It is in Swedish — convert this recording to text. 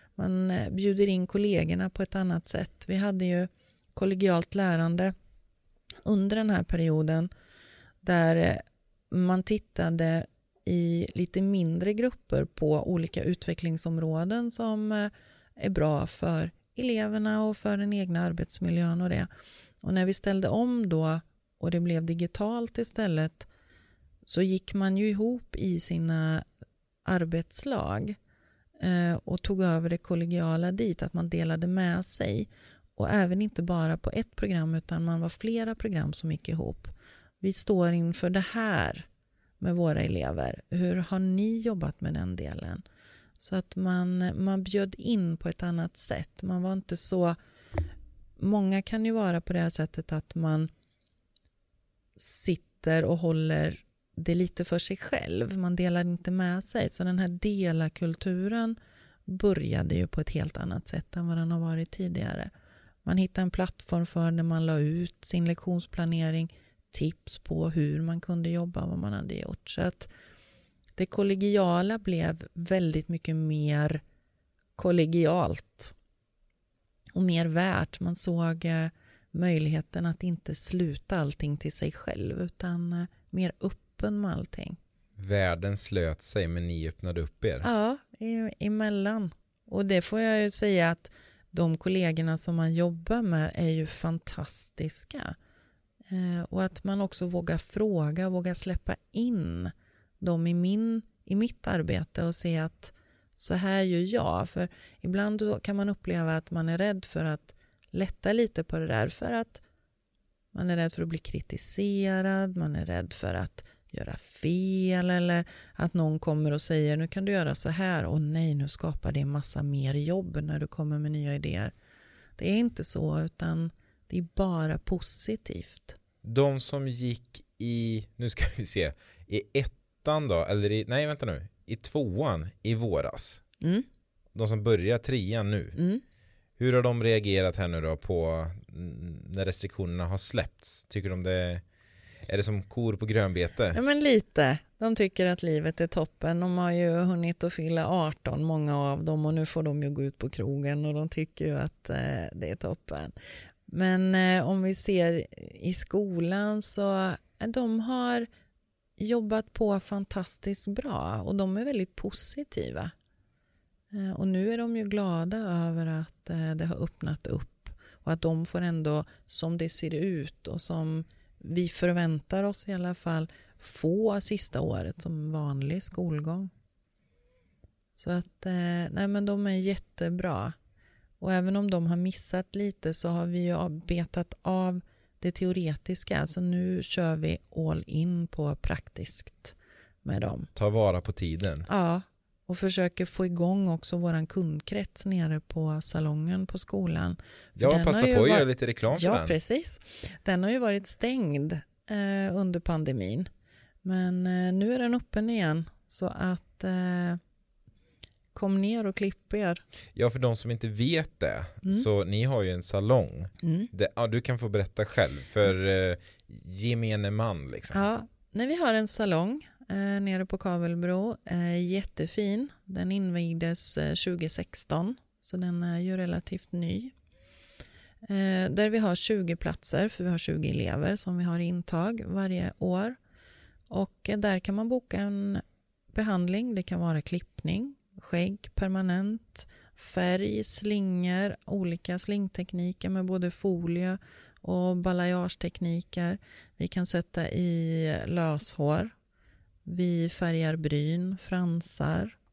Man eh, bjuder in kollegorna på ett annat sätt. Vi hade ju kollegialt lärande under den här perioden där eh, man tittade i lite mindre grupper på olika utvecklingsområden som är bra för eleverna och för den egna arbetsmiljön och det. Och när vi ställde om då och det blev digitalt istället så gick man ju ihop i sina arbetslag eh, och tog över det kollegiala dit, att man delade med sig. Och även inte bara på ett program utan man var flera program som gick ihop. Vi står inför det här med våra elever. Hur har ni jobbat med den delen? Så att man, man bjöd in på ett annat sätt. Man var inte så... Många kan ju vara på det här sättet att man sitter och håller det lite för sig själv. Man delar inte med sig. Så den här delakulturen började ju på ett helt annat sätt än vad den har varit tidigare. Man hittade en plattform för när man la ut sin lektionsplanering, tips på hur man kunde jobba, vad man hade gjort. Så att det kollegiala blev väldigt mycket mer kollegialt och mer värt. Man såg eh, möjligheten att inte sluta allting till sig själv utan eh, mer upp öppen med allting. Världen slöt sig men ni öppnade upp er. Ja, emellan. Och det får jag ju säga att de kollegorna som man jobbar med är ju fantastiska. Eh, och att man också vågar fråga, vågar släppa in dem i, min, i mitt arbete och se att så här gör jag. För ibland kan man uppleva att man är rädd för att lätta lite på det där för att man är rädd för att bli kritiserad, man är rädd för att göra fel eller att någon kommer och säger nu kan du göra så här och nej nu skapar det massa mer jobb när du kommer med nya idéer. Det är inte så utan det är bara positivt. De som gick i, nu ska vi se, i ettan då, eller i, nej vänta nu, i tvåan i våras. Mm. De som börjar trean nu. Mm. Hur har de reagerat här nu då på när restriktionerna har släppts? Tycker de det är det som kor på grönbete? Ja men lite. De tycker att livet är toppen. De har ju hunnit att fylla 18 många av dem och nu får de ju gå ut på krogen och de tycker ju att eh, det är toppen. Men eh, om vi ser i skolan så eh, de har jobbat på fantastiskt bra och de är väldigt positiva. Eh, och nu är de ju glada över att eh, det har öppnat upp och att de får ändå som det ser ut och som vi förväntar oss i alla fall få sista året som vanlig skolgång. Så att, eh, nej men de är jättebra. Och även om de har missat lite så har vi ju betat av det teoretiska. Så nu kör vi all in på praktiskt med dem. Ta vara på tiden. Ja, och försöker få igång också våran kundkrets nere på salongen på skolan. För ja, passa på att göra lite reklam för ja, den. Ja, precis. Den har ju varit stängd eh, under pandemin. Men eh, nu är den öppen igen så att eh, kom ner och klipp er. Ja, för de som inte vet det, mm. så ni har ju en salong. Mm. Det, ja, du kan få berätta själv för eh, gemene man. Liksom. Ja, när vi har en salong eh, nere på Kavelbro. Eh, jättefin. Den invigdes eh, 2016. så den är ju relativt ny. Eh, där vi har 20 platser, för vi har 20 elever som vi har intag varje år. Och eh, där kan man boka en behandling. Det kan vara klippning, skägg permanent, färg, slingor, olika slingtekniker med både folie och balayagetekniker. Vi kan sätta i löshår. Vi färgar bryn, fransar.